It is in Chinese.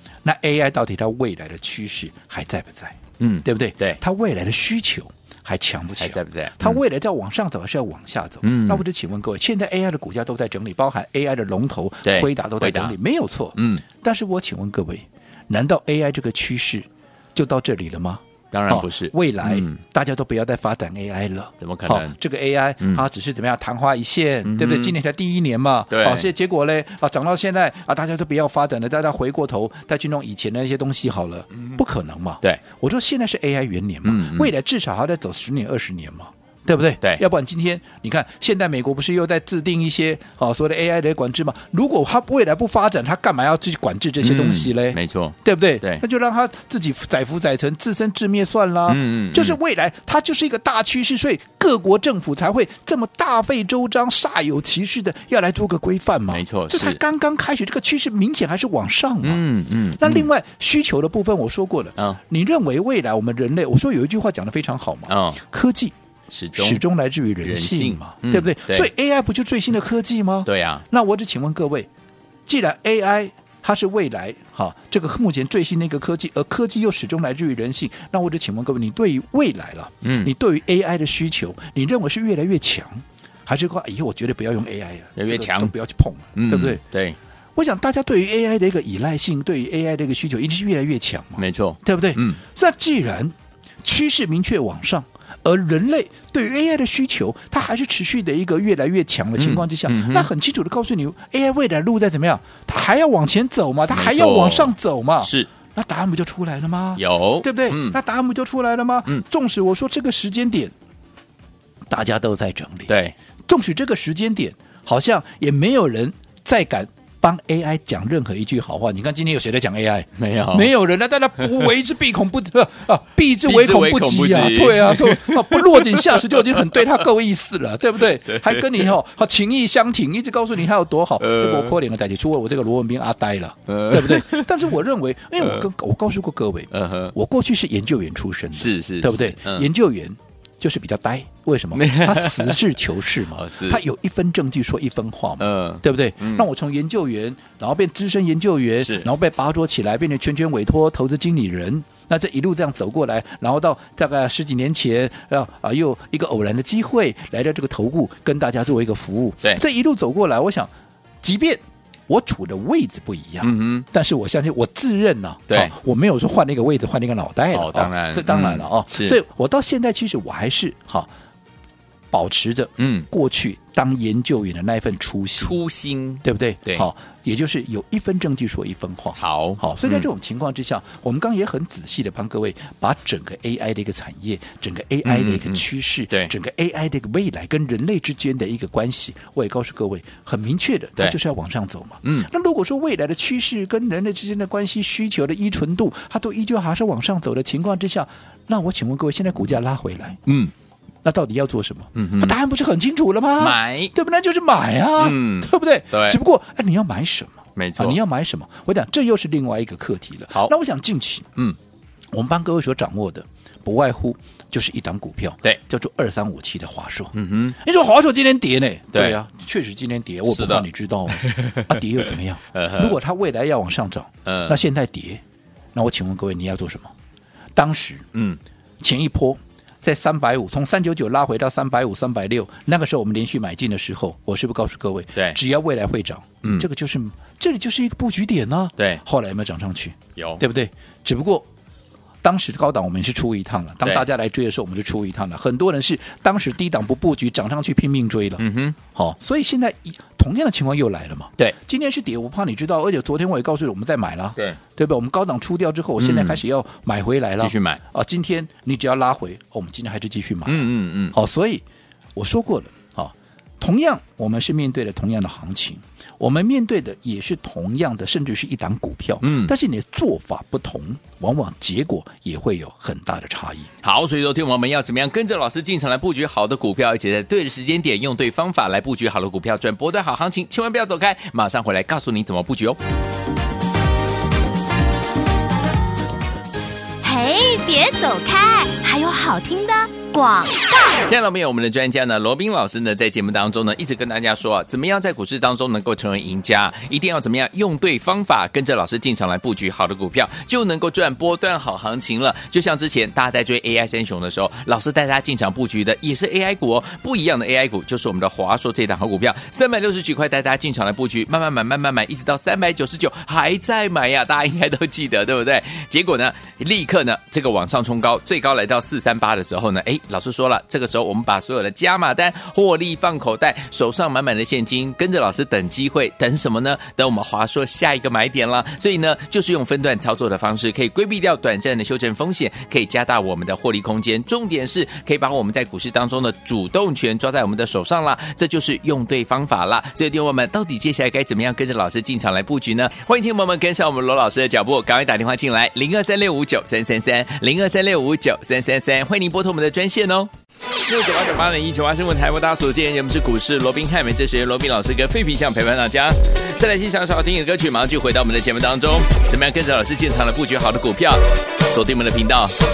那 AI 到底它未来的趋势还在不在？嗯，对不对？对它未来的需求还强不强？还在不在它嗯未来在往上走还是要往下走？嗯那我就请问各位，现在 AI 的股价都在整理，包含 AI 的龙头对辉达都在辉达整理，没有错。嗯，但是我请问各位，难道 AI 这个趋势就到这里了吗？当然哦不是，未来嗯大家都不要再发展 AI 了，怎么可能哦这个 AI 嗯它只是怎么样昙花一现，嗯哼对不对？今年才第一年嘛，对哦，所以结果嘞啊，涨到现在啊，大家都不要发展了，大家回过头再去弄以前的那些东西好了，嗯不可能嘛。对，我说现在是 AI 元年嘛，嗯嗯未来至少还要再走十年二十年嘛。对不对？对要不然今天你看，现在美国不是又在制定一些啊所谓的 AI 的管制吗？如果它未来不发展，它干嘛要去管制这些东西嘞？哦嗯没错，对不对？对那就让他自己载浮载沉，自生自灭算啦。嗯嗯嗯就是未来它就是一个大趋势，所以各国政府才会这么大费周章、煞有其事的要来做个规范嘛。没错这才是刚刚开始，这个趋势明显还是往上嘛。嗯嗯，那嗯另外需求的部分，我说过了，嗯你认为未来我们人类，我说有一句话讲的非常好嘛，嗯，科技始终始终来自于人人性性嘛，嗯对不对？对所以 AI 不就最新的科技吗？对啊呀，那我只请问各位，既然 AI 它是未来哈，这个目前最新的一个科技，而科技又始终来自于人性，那我只请问各位，你对于未来了，嗯你对于 AI 的需求，你认为是越来越强，还是说以后我绝对不要用 AI 了，越来越这个强都不要去碰了，啊嗯，对不对？对，我想大家对于 AI 的一个依赖性，对于 AI 的一个需求，一定是越来越强嘛，没错，对不对？嗯，那既然趋势明确往上，而人类对于 AI 的需求，它还是持续的一个越来越强的情况之下，嗯嗯哼那很清楚的告诉你，AI 未来路在怎么样，它还要往前走嘛，它还要没错往上走嘛，是那答案不就出来了吗？有，对不对？嗯那，答案不就出来了吗？嗯纵使我说这个时间点，大家都在整理，对，纵使这个时间点好像也没有人再敢帮 AI 讲任何一句好话。你看今天有谁在讲 AI？没有没有人啊！大家不为之必恐不 啊，避之避唯之恐唯不恐不及啊！及对啊， 对啊，不落井下石就已经很对他够意思了，对不 对对？还跟你哦，好情意相挺，一直告诉你他有多好，呃结果破脸的代际，除了我这个罗文斌阿呆了，呃对不对？但是我认为，因为我跟我告诉过各位嗯哼，我过去是研究员出身的，是是对不对是嗯？研究员就是比较呆，为 什么？他实事求是嘛哦是，他有一分证据说一分话嘛，嗯，对不对嗯？让我从研究员，然后变资深研究员是，然后被拔擢起来，变成全权委托投资经理人。那这一路这样走过来，然后到大概十几年前，啊啊，又一个偶然的机会来到这个投顾，跟大家做一个服务。对这一路走过来，我想，即便我处的位置不一样，嗯哼，但是我相信，我自认呢、对啊我没有说换了一个位置，换了一个脑袋了，哦啊当然这当然了哦、嗯是所以我到现在其实我还是哈、保持着嗯，过去当研究员的那一份初心，初心对不对？对好、也就是有一分证据说一分话。好，好，所以在这嗯种情况之下，我们刚刚也很仔细的帮各位把整个 AI 的一个产业、整个 AI 的一个趋势、嗯对整个 AI 的一个未来跟人类之间的一个关系，我也告诉各位，很明确的，它对就是要往上走嘛。嗯那如果说未来的趋势跟人类之间的关系、需求的依存度，它都依旧还是往上走的情况之下，那我请问各位，现在股价拉回来，嗯，那到底要做什么？嗯哼那答案不是很清楚了吗？买对不对？那就是买啊，嗯对不对？对嗯只不过哎，你要买什么？没啊错，，你要买什么？我讲这又是另外一个课题了。好那我想近期，嗯，我们帮各位所掌握的，不外乎就是一档股票，对叫做二三五七的华硕。嗯哼，你说华硕今天跌呢？对啊呀、确实今天跌，我是不的怕你 知道哦。啊，跌又怎么样呃呵？如果它未来要往上涨，嗯那现在跌，那我请问各位，你要做什么？当时嗯，前一波在三百五，从三九九拉回到三百五、三百六，那个时候我们连续买进的时候，我是不是告诉各位，对只要未来会涨，嗯这个就是这里就是一个布局点呢、对后来有没有涨上去？有，对不对？只不过。当时高档我们是出一趟了，当对大家来追的时候，我们就出一趟了。很多人是当时低档不布局，涨上去拼命追了。嗯哼，好、所以现在一同样的情况又来了嘛。对，哎今天是跌，我怕你知道，而且昨天我也告诉你我们在买了，对，对吧？我们高档出掉之后，我现在嗯开始要买回来了，继续买，啊，今天你只要拉回，哦我们今天还是继续嗯买。嗯嗯，好、所以我说过了，好、同样我们是面对了同样的行情，我们面对的也是同样的，甚至是一档股票，嗯但是你的做法不同，往往结果也会有很大的差异。好，所以说听我们要怎么样跟着老师进场来布局好的股票，而且在对的时间点用对方法来布局好的股票，赚波段好行情，千万不要走开，马上回来告诉你怎么布局哦。嘿，别走开，还有好听的广。亲爱的朋友我们的专家呢，罗宾老师呢，在节目当中呢，一直跟大家说啊，怎么样在股市当中能够成为赢家，一定要怎么样用对方法，跟着老师进场来布局好的股票，就能够赚波段好行情了。就像之前大家在追 AI 三雄的时候，老师带大家进场布局的也是 AI 股哦，不一样的 AI 股就是我们的华硕这档好股票，三百六十几块带大家进场来布局，慢慢买，慢慢买，一直到三百九十九还在买呀，大家应该都记得对不对？结果呢，立刻呢这个往上冲高，最高来到四三八的时候呢，哎，老师说了，这个时候我们把所有的加码单获利放口袋，手上满满的现金，跟着老师等机会，等什么呢？等我们华硕下一个买点了。所以呢，就是用分段操作的方式，可以规避掉短暂的修正风险，可以加大我们的获利空间。重点是可以把我们在股市当中的主动权抓在我们的手上啦，这就是用对方法啦。所以，听众朋友们，到底接下来该怎么样跟着老师进场来布局呢？欢迎听众朋友们跟上我们罗老师的脚步，赶快打电话进来，零二三六五九三三三，零二三六五九三三三，欢迎您拨通我们的专线哦。六九八九八零一九八新闻台，我大家所见节目是股市罗宾汉，美这时间罗宾老师跟费皮相陪伴大家。再来欣赏一首好听的歌曲，马上就回到我们的节目当中。怎么样跟着老师进场来布局好的股票？锁定我们的频道，